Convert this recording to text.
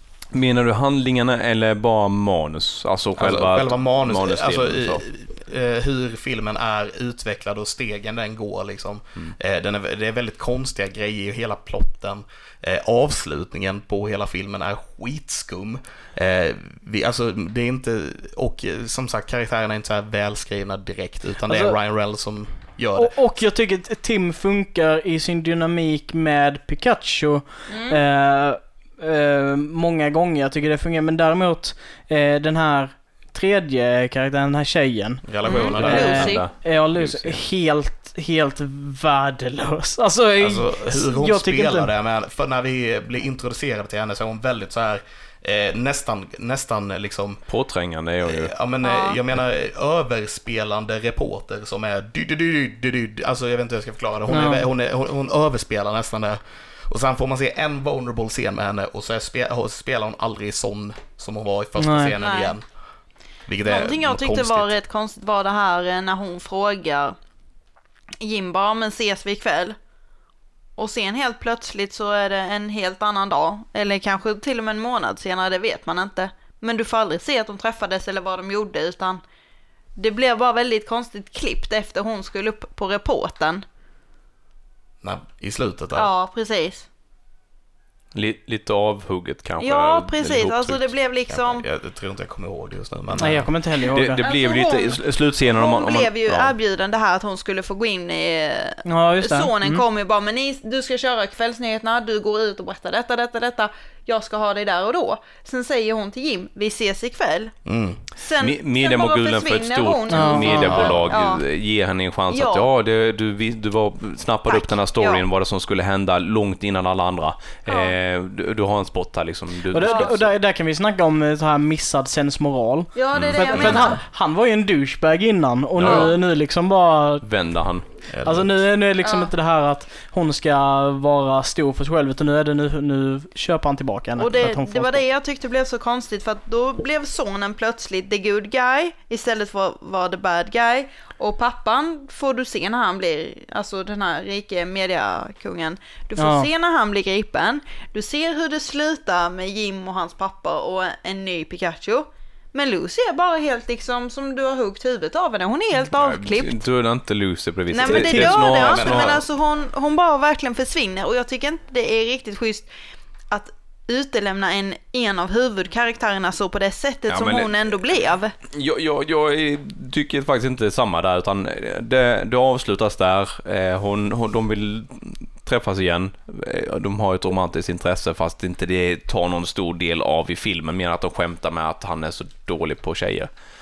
Menar du handlingarna eller bara manus? Alltså själva, Alltså, själva manus, manusdelen, alltså i, så. eh, hur filmen är utvecklad och stegen den går liksom. Mm. Eh, den är, det är väldigt konstiga grejer i hela plotten. Eh, avslutningen på hela filmen är skitskum. Vi, alltså, det är inte, och som sagt karaktärerna är inte så här välskrivna direkt utan det är Alltså- Ryan Reynolds som gör det. Och, och jag tycker att Tim funkar i sin dynamik med Pikachu. Eh, eh, många gånger. Jag tycker det fungerar. Men däremot eh, den här tredje karaktären, den här tjejen. Relationen Mm. där. Lucy. Ja, Lucy. Lucy. Helt, helt värdelös. Alltså, Alltså hur hon jag spelar inte... det, men för när vi blir introducerade till henne så är hon väldigt så här eh, nästan, nästan liksom Påträngande är hon ju. Ja men eh, Ja. jag menar överspelande reporter som är dy, dy, dy, dy, dy, dy. Alltså jag vet inte hur jag ska förklara det. Hon, Ja. är, hon, är, hon, hon överspelar nästan det. Och sen får man se en vulnerable scen med henne och så spelar hon aldrig sån som hon var i första Nej. scenen Nej. igen. Vilket är Någonting jag tyckte konstigt. var rätt konstigt var det här eh, när hon frågar Jim bara, men ses vi ikväll? Och sen helt plötsligt så är det en helt annan dag. Eller kanske till och med en månad senare, det vet man inte. Men du får aldrig se att de träffades eller vad de gjorde utan det blev bara väldigt konstigt klippt efter hon skulle upp på reporten. I slutet där. Ja, precis. Li, lite avhugget kanske. Ja, precis. Alltså det blev liksom... Jag, jag tror inte jag kommer ihåg det just nu. Men, Nej, jag kommer inte heller ihåg Det, det. det blev Alltså, lite hon- slutscenen om man... Hon Om man blev ju ja. erbjuden det här att hon skulle få gå in i Ja, just det. Sonen Mm. kom ju bara, men ni, du ska köra kvällsnyheterna, du går ut och berättar detta, detta, detta. Jag ska ha dig där och då. Sen säger hon till Jim, vi ses ikväll. Mm. Sen, Me- sen Mediemogulen för ett stort hon. Ja. mediebolag Ja. ger henne en chans Ja. att ja, det, du, du var, snappade Tack. upp den här storyn, Ja. vad det som skulle hända långt innan alla andra. Ja. Eh, du, du har en spot här liksom. Du, Och, ska- och där, där kan vi snacka om eh, så här missad sensmoral. Ja, det är det För, jag för menar. han, han var ju en douchebag innan och Ja. nu, nu liksom bara... vänder han. Eller- Alltså nu, är- nu är det liksom Ja. inte det här att hon ska vara stor för sig själv utan nu är det nu, nu köper han tillbaka henne. Och det, att hon får det var det jag tyckte blev så konstigt för att då blev sonen plötsligt the good guy istället för att vara the bad guy. Och pappan får du se när han blir, alltså den här rike mediakungen. Du får Ja. se när han blir gripen. Du ser hur det slutar med Jim och hans pappa och en ny Pikachu. Men Lucy är bara helt liksom som du har huggt huvudet av henne. Hon är helt avklippt. Du är inte Lucy på det viset. Nej men det snarare- det också, men snarare- alltså hon, hon bara verkligen försvinner och jag tycker inte det är riktigt schysst att utelämna en, en av huvudkaraktärerna så på det sättet Ja, som men det- hon ändå blev. Jag, jag, jag tycker faktiskt inte samma där, utan det, det avslutas där. Eh, Hon, hon, de vill träffas igen. Eh, De har ett romantiskt intresse fast inte det tar någon stor del av i filmen, mer att de skämtar med att han är så dålig på tjejer.